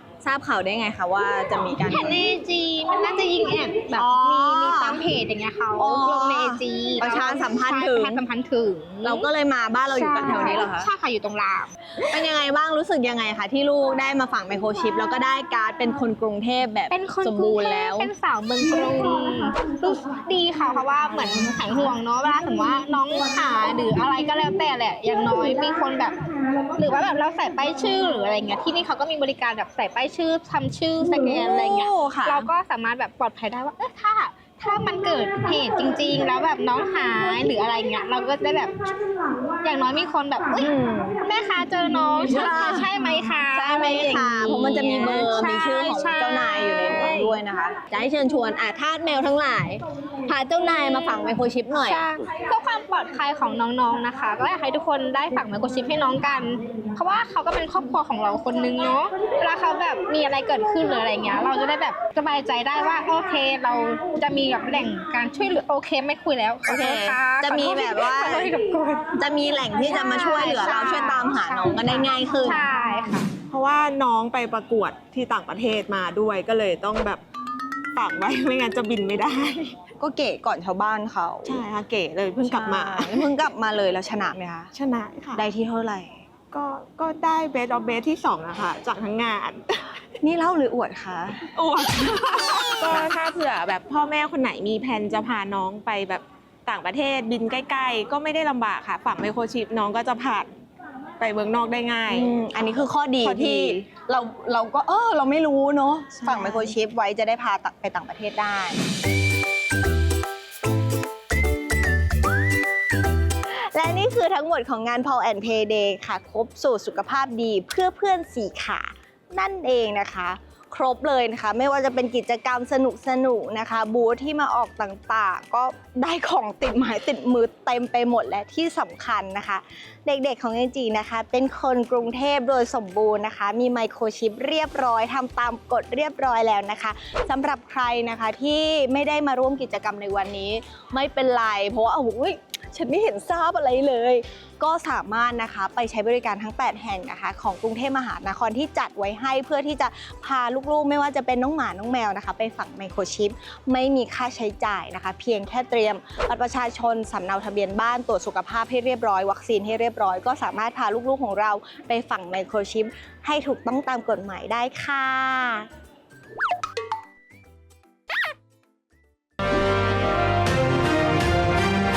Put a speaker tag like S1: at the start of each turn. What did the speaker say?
S1: ทราบข่าวได้ไงคะว่าจะมีการ
S2: เห็นในจีมันน่าจะยิงแอดแบบ
S1: อ๋อ
S2: มีมีตามเพจอย่างเงี้ยเขา
S1: อ๋อ
S2: ลงในจี
S1: ประชาสัมพันธ์ถึง
S2: ประชาสัมพันธ์ถึง
S1: เราก็เลยมาบ้านเราอยู่กันแถวนี้เหรอคะ
S2: ใช่ค่ะอยู่ตรงราม
S1: เป็นยังไงบ้างรู้สึกยังไงคะที่ลูกได้มาฝั่งไมโครชิป แล้วก็ได้การ์ดเป็นคนกรุงเทพแบบ
S2: เป็นคน
S1: สมบูรณ์แล้ว
S2: เป็นสาวเมืองกรุงรู้สึกดีค่ะเพราะว่าเหมือนหายห่วงเนาะเวลาสมมติว่าน้องหาหรืออะไรก็แล้วแต่แหละ อย่างน้อยมีคนแบบ หรือว่าแบบเราใส่ป้ายชื่อหรืออะไรเงี้ยที่นี่เขาก็มีบริการแบบใส่ป้ายชื่อทำชื่อสแกนอะไรเงี้ย
S1: โอ้ค่ะ
S2: เราก็สามารถแบบปลอดภัยได้ว่าเออถ้า ถ้ามันเกิดเหตุจริง ๆ แล้วแบบน้องหายหรืออะไรเงี้ยเราก็จะได้แบบอย่างน้อยมีคนแบบเอ้ย
S1: อืม
S2: แม่คะเจอน้องใช่
S1: ค่ะ
S2: ใช่ไหมคะ
S1: ใช่ไหม
S2: อรอย่าง
S1: คะ
S2: งี้
S1: เพราะมันจะมีเบอร์
S2: ใช่
S1: มีชื่อของ
S2: ใช่
S1: เจ้านายอยู่ในนั้น ด้วยนะคะจะให้เชิญชวนอะทาสแมวทั้งหลาย พาเจ้านายมาฝังไมโครชิปหน่อย
S2: ใช่เพื่อความปลอดภัยของน้องๆนะคะ ก็อยากให้ทุกคนได้ฝากไมโครชิปให้น้องกัน เพราะว่าเขาก็เป็นครอบครัวของเราคนนึงเนาะเวลาเขาแบบมีอะไรเกิดขึ้นหรืออะไรเงี้ยเราจะได้แบบสบายใจได้ว่าโอเคเราจะมีแบบแหล่งการช่วยเหลือโอเคไม่คุยแล้ว
S1: โอเค
S2: ขโทษค่ะ
S1: จะมีแบบว่า
S2: ขอโทษที่รบกวน
S1: จะมีแหล่งที่จะมาช่วยเหลือเรา
S2: ใช่
S1: ช่วยตามหาน้องกันได้ง่ายขึ้น
S2: ใช่ค่ะ
S3: เพ ราะว่าน้องไปประกวดที่ต่างประเทศมาด้วยก็เลยต้องแบบฝากไว้ไม่งั้นจะบินไม่ได้
S1: ก็เก๋ก่อนชาวบ้านเขา
S3: ใช่ค่ะเก๋เลยเพิ่งกลับมา
S1: ใช่เพิ่งกลับมาเลยแล้วชนะไหมคะ
S3: ชนะค่ะ
S1: ได้ที่เท่าไหร่
S3: ก็ก็ได้เบสออฟเบสที่สองอะค่ะ จากทั้งงาน
S1: นี่เล่าหรืออวดคะ
S3: อวด ก็ถ้าเผื่อแบบพ่อแม่คนไหนมีแผนจะพาน้องไปแบบต่างประเทศบินใกล้ ๆ ก็ไม่ได้ลำบากค่ะ ฝั่งไมโครชิปน้องก็จะผ่าน ไปเมืองนอกได้ง่าย
S1: อืมอันนี้คือข้อดี
S3: ข้อดี
S1: ที่เราเราก็เออเราไม่รู้เนาะ
S3: ใช่
S1: ฝั่งไมโครชิปไว้จะได้พาตักไปต่างประเทศได้ และนี่คือทั้งหมดของงาน Paul and Pay Day ค่ะ ครบสูตรสุขภาพดีเพื่อเพื่อนสีขา นั่นเองนะคะ ครบเลยนะคะ ไม่ว่าจะเป็นกิจกรรมสนุกสนุกๆนะคะ บูธที่มาออกต่างๆ ก็ได้ของติดหมายติดมือเต็มไปหมดและที่สำคัญนะคะ เด็กๆของเอจีนะคะ เป็นคนกรุงเทพโดยสมบูรณ์นะคะ มีไมโครชิปเรียบร้อยทำตามกฎเรียบร้อยแล้วนะคะสำหรับใครนะคะที่ไม่ได้มาร่วมกิจกรรมในวันนี้ ไม่เป็นไรเพราะว่าอุ้ย ฉันไม่เห็นทราบอะไรเลย ก็สามารถนะคะไปใช้บริการทั้ง 8 แห่งนะคะ ของกรุงเทพมหานครที่จัดไว้ให้เพื่อที่จะพาลูกๆ ไม่ว่าจะเป็นน้องหมาน้องแมวนะคะ ไปฝังไมโครชิป ไม่มีค่าใช้จ่ายนะคะ เพียงแค่เตรียมบัตรประชาชนสำเนาทะเบียนบ้านตรวจสุขภาพให้เรียบร้อย วัคซีนให้เรียบร้อย ก็สามารถพาลูกๆของเราไปฝังไมโครชิป ให้ถูกต้องตามกฎหมายได้ค่ะ